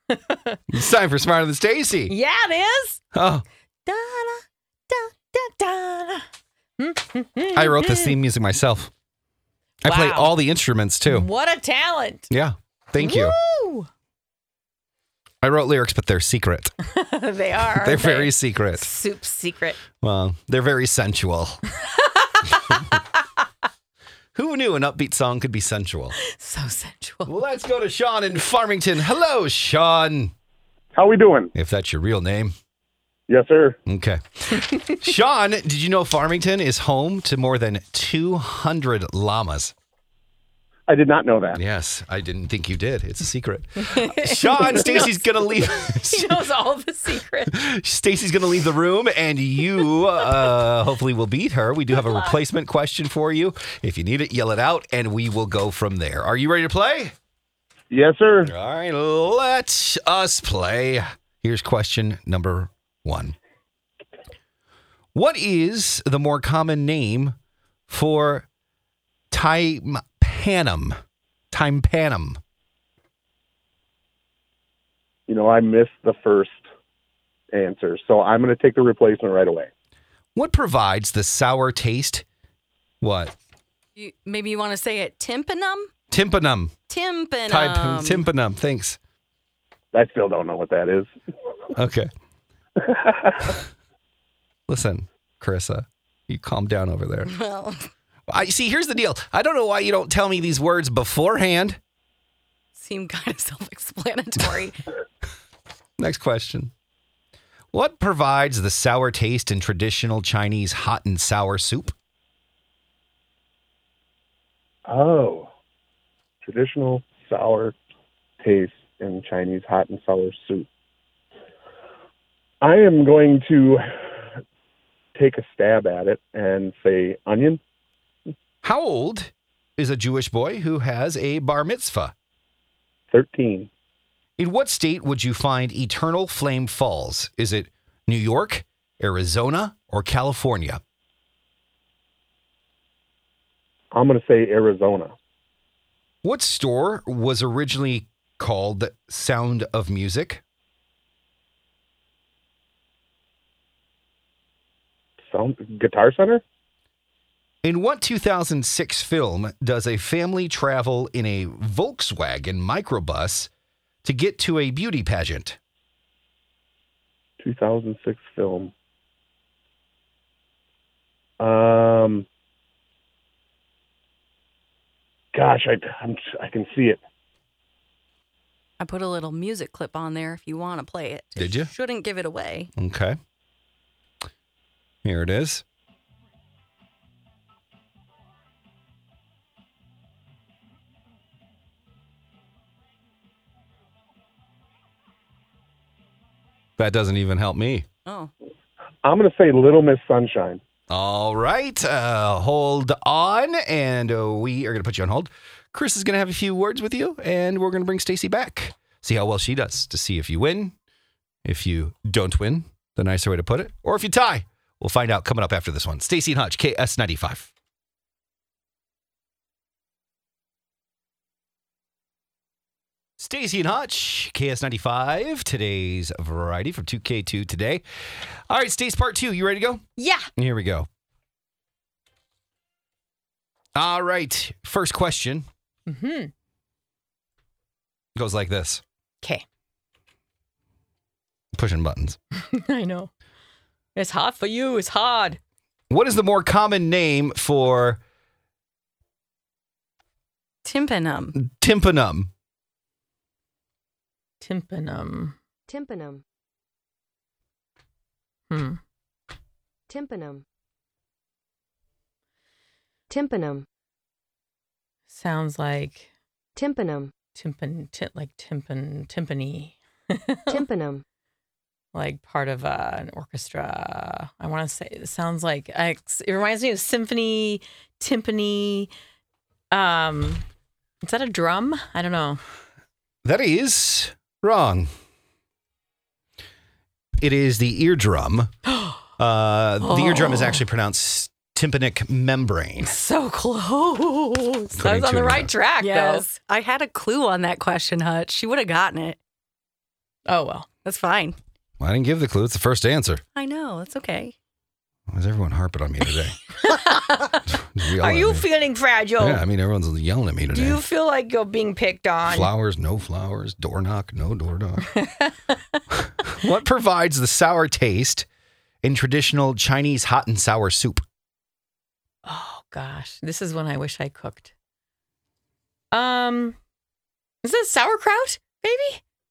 it's time for Smarter Than Stacy. Yeah, it is. Oh, Da, da, da, da, da. I wrote this theme music myself. I play Wow. all the instruments too. What a talent. Yeah. Thank you. Woo! I wrote lyrics, but they're secret. they are. They're aren't they? very secret. soup secret. Well, they're very sensual. Who knew an upbeat song could be sensual? So sensual. Well, let's go to Sean in Farmington. Hello, Sean. How we doing? If that's your real name. Yes, sir. Okay. Sean, did you know Farmington is home to more than 200 llamas? I did not know that. Yes, I didn't think you did. It's a secret. Sean, Stacy's going to leave. He knows all the secrets. Stacy's going to leave the room, and you uh, hopefully will beat her. We do have a replacement question for you. If you need it, yell it out, and we will go from there. Are you ready to play? Yes, sir. All right, let us play. Here's question number one What is the more common name for tympanum? Tympanum. You know, I missed the first answer, so I'm going to take the replacement right away. What provides the sour taste? What? You, maybe you want to say it tympanum? Tympanum. Tympanum. Type tympanum. Thanks. I still don't know what that is. Okay. Listen, Carissa, you calm down over there. well, I see. Here's the deal. I don't know why you don't tell me these words beforehand. seem kind of self-explanatory. Next question. What provides the sour taste in traditional Chinese hot and sour soup? Oh, traditional sour taste in Chinese hot and sour soup. I am going to take a stab at it and say onion. How old is a Jewish boy who has a bar mitzvah? 13. In what state would you find Eternal Flame Falls? Is it New York, Arizona, or California? I'm going to say Arizona. What store was originally called Sound of Music? Sound, Guitar Center? In what 2006 film does a family travel in a Volkswagen microbus to get to a beauty pageant? 2006 film. Um, gosh, I, I'm, I can see it. I put a little music clip on there if you want to play it. Did you? Shouldn't give it away. Okay. Here it is. That doesn't even help me. Oh, I'm going to say Little Miss Sunshine. All right, uh, hold on, and uh, we are going to put you on hold. Chris is going to have a few words with you, and we're going to bring Stacy back. See how well she does to see if you win, if you don't win, the nicer way to put it, or if you tie. We'll find out coming up after this one. Stacy and Hutch, KS ninety five. Stacy and Hutch, KS ninety five. Today's variety from two K two today. All right, Stace, part two. You ready to go? Yeah. Here we go. All right. First question Mm-hmm. goes like this Okay. pushing buttons. I know. It's hot for you. It's hard. What is the more common name for tympanum. tympanum? Tympanum. Tympanum. Hmm. Tympanum. Tympanum. Sounds like Tympanum. tympan, t- like tympan, timpani, Tympanum. like part of uh, an orchestra. I want to say it sounds like I, it reminds me of symphony, timpani. Um, is that a drum? I don't know. That is wrong. It is the eardrum. Uh, the eardrum is actually pronounced tympanic membrane. So close. I was 22 on and the a right half. track, Yes. I had a clue on that question, Hutch. She would have gotten it. though. Oh, well. That's fine. Well, I didn't give the clue. It's the first answer. I know. That's okay. Why is everyone harping on me today? Just yelling Are at you me. feeling fragile? Yeah, I mean, everyone's yelling at me Do today. you feel like you're being picked on? Flowers, no flowers. Door knock, no door knock. what provides the sour taste in traditional Chinese hot and sour soup? Oh gosh, this is when I wish I cooked. Um, is this sauerkraut, baby?